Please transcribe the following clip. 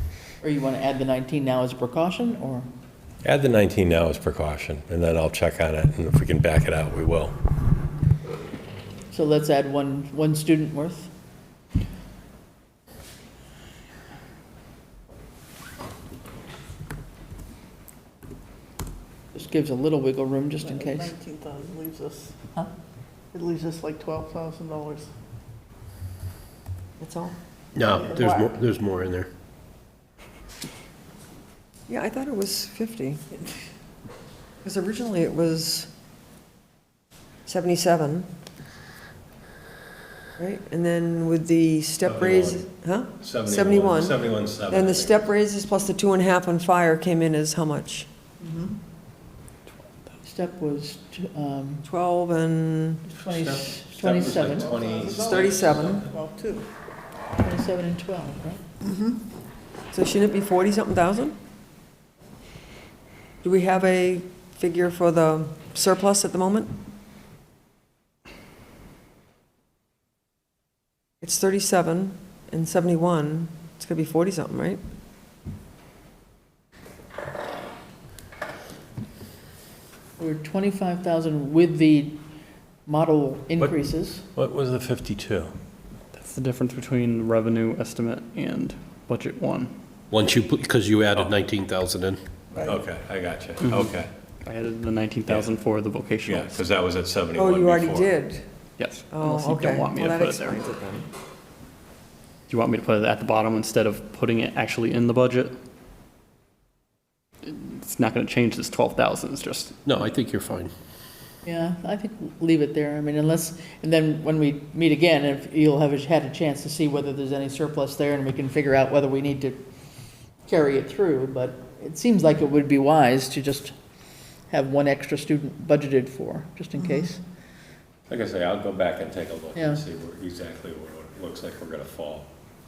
or you wanna add the nineteen now as a precaution, or? Add the 19 now as precaution, and then I'll check on it, and if we can back it out, we will. So let's add one, one student worth? Just gives a little wiggle room just in case. Nineteen thousand leaves us, Huh? it leaves us like twelve thousand dollars. That's all? No, Oh, there's more, there's more in there. Yeah, I thought it was 50. Because originally it was 77. Right, and then with the step raise, huh? 71. 71, Then the step raises plus the two and a half on fire came in as how much? Step was, t- um, 12 and twenty, twenty-seven, It's 37. Well, two. twenty-seven and twelve, right? So shouldn't it be 40-something thousand? Do we have a figure for the surplus at the moment? It's 37 and 71, it's gonna be 40-something, right? We're twenty-five thousand with the model increases. What was the 52? That's the difference between revenue estimate and budget one. Once you, because you added 19,000 in. Okay, I got Mm-hmm. you, okay. I added the nineteen thousand for the Yeah, vocational. because that was at 71 Oh, you already before. did. Yes. Oh, unless you okay. don't want me Well, that to put it there. explains Do it then. you want me to put it at the bottom instead of putting it actually in the budget? It's not gonna change this twelve thousand, it's just, No, I think you're fine. Yeah, I think leave it there, I mean, unless, and then when we meet again, if you'll have had a chance to see whether there's any surplus there, and we can figure out whether we need to carry it through, but it seems like it would be wise to just have one extra student budgeted for, just in case. Like I say, I'll go back and take a look Yeah. and see where- exactly what it looks like we're going to fall.